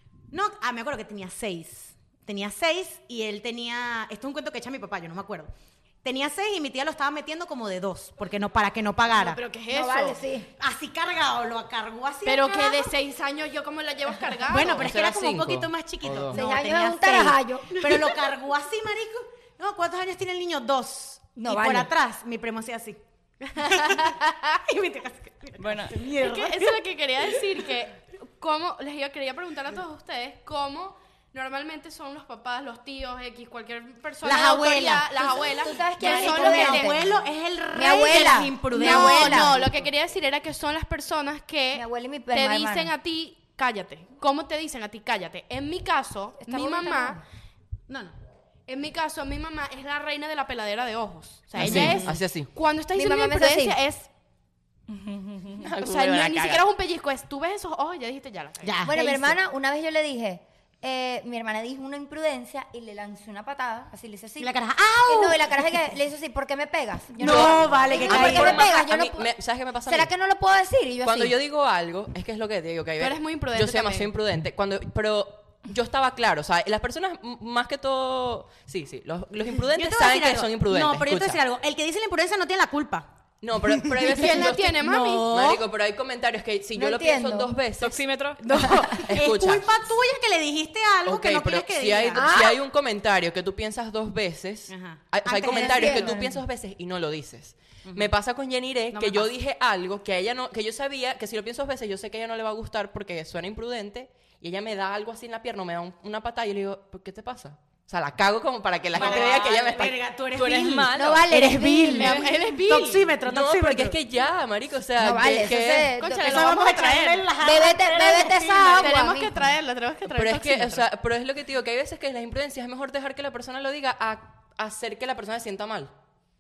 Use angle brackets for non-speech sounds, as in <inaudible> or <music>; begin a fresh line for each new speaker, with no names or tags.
No, ah, me acuerdo que tenía seis. Tenía seis y él tenía. Esto es un cuento que echa mi papá, yo no me acuerdo. Tenía seis y mi tía lo estaba metiendo como de dos, porque no, para que no pagara.
No, pero ¿qué es
No
eso?
vale, sí.
Así cargado, lo cargó así.
Pero que de
carajo.
seis años yo como la llevo cargada.
Bueno, pero
¿O
es que era
será
como un
cinco?
poquito más
¿O
chiquito.
dos?
Seis años
tenía
es un tarajayo.
Pero lo cargó así, marico. No, ¿cuántos años tiene el niño? Dos.
No
y por
vale.
atrás, mi primo hacía así. y mi tía casi que, mira,
Bueno,
qué
Es
mierda.
que eso es lo que quería decir, que cómo, les iba- quería preguntar a todos ustedes cómo normalmente son los papás, los tíos, X, cualquier persona,
Las
de autoridad,
abuelas.
las
Tú-
abuelas,
tú sabes
que
quién es
son
Marico,
los
mi
que
imprudente.
te-
abuelo es el rey
abuela.
de las
Mi
imprudentes.
abuela.
No, no, lo que quería decir era que son las personas que
Mi abuela y mi
te
hermana.
dicen a ti, cállate. ¿Cómo te dicen a ti, cállate? En mi caso,
Está
mi
bonita,
mamá,
¿no?
No, no.
en mi caso, mi mamá es la reina de la peladera de ojos. O sea,
Así,
ella es.
así, así.
Cuando está
Mi
diciendo una
mamá me hace
<laughs>
imprudencia, es.
Ah,
O sea,
huevona,
ni- ni
caga.
siquiera es un pellizco, es tú ves esos ojos y ya dijiste ya la cagué.
Ya.
Bueno, mi
hice.
hermana, una vez yo le dije, eh, mi hermana dijo una imprudencia y le lancé una patada, así le hice así.
Y la caraja,
Y
¡au!
no, y la caraja que le hizo así, ¿por qué me pegas? Yo
No, vale, que
Ah, ¿por
caí.
qué me
Por más-
pegas? Yo
a
no
mí
puedo-
me- ¿Sabes qué me pasa a
¿Será
mí?
que no lo puedo decir? Y yo
Cuando
así.
yo digo algo, es que es lo que digo. que
Tú eres muy imprudente
Yo soy demasiado
también.
imprudente. Cuando, pero yo estaba claro, o sea, las personas m- más que todo... Sí, sí, los, los
Yo
imprudentes
te voy a
saben
decir
que
algo.
son imprudentes.
No, pero yo te voy a decir
escucha.
algo. El que dice la imprudencia no tiene la culpa.
No, pero, pero hay veces
¿Quién
que
la
yo estoy-
tiene, mami?
No.
No.
Marico, pero hay comentarios que si
No
yo lo
entiendo.
pienso dos veces...
Toxímetro.
No. Es
<laughs> Escucha.
culpa tuya que le dijiste algo
Ok,
que no
pero
quieres que
si
diga.
hay,
Ah,
si hay un comentario que tú piensas dos veces,
Ajá.
hay, o sea, hay
Antes de
comentarios que
decirlo.
tú piensas dos veces y no lo dices. Me pasa con Jenire
No me
que yo
pasa.
dije algo que a ella no, que yo sabía que si lo pienso dos veces yo sé que a ella no le va a gustar porque suena imprudente y ella me da algo así en la pierna, o me da un- una patada y yo le digo, "¿Por qué te pasa?" O sea, la cago como para que la gente vea que ella me está
Verga, tú eres,
Tú eres
vil.
malo.
No vale,
"Ah, Eres vil.
me-
Él es vil.
Toxímetro,
No,
toxímetro.
porque es que ya, marico, o sea,
No
que-
vale, eso
que-
se-
Cónchale,
Eso
lo
vamos a
traer.
traer en las
Bébete, bébete esa agua.
Tenemos que
mijo.
traerla, tenemos que traer
Pero es que, o
toxímetro.
sea, pero es lo que te digo, que hay veces que las imprudencias es mejor dejar que la persona lo diga a hacer que la persona se sienta mal.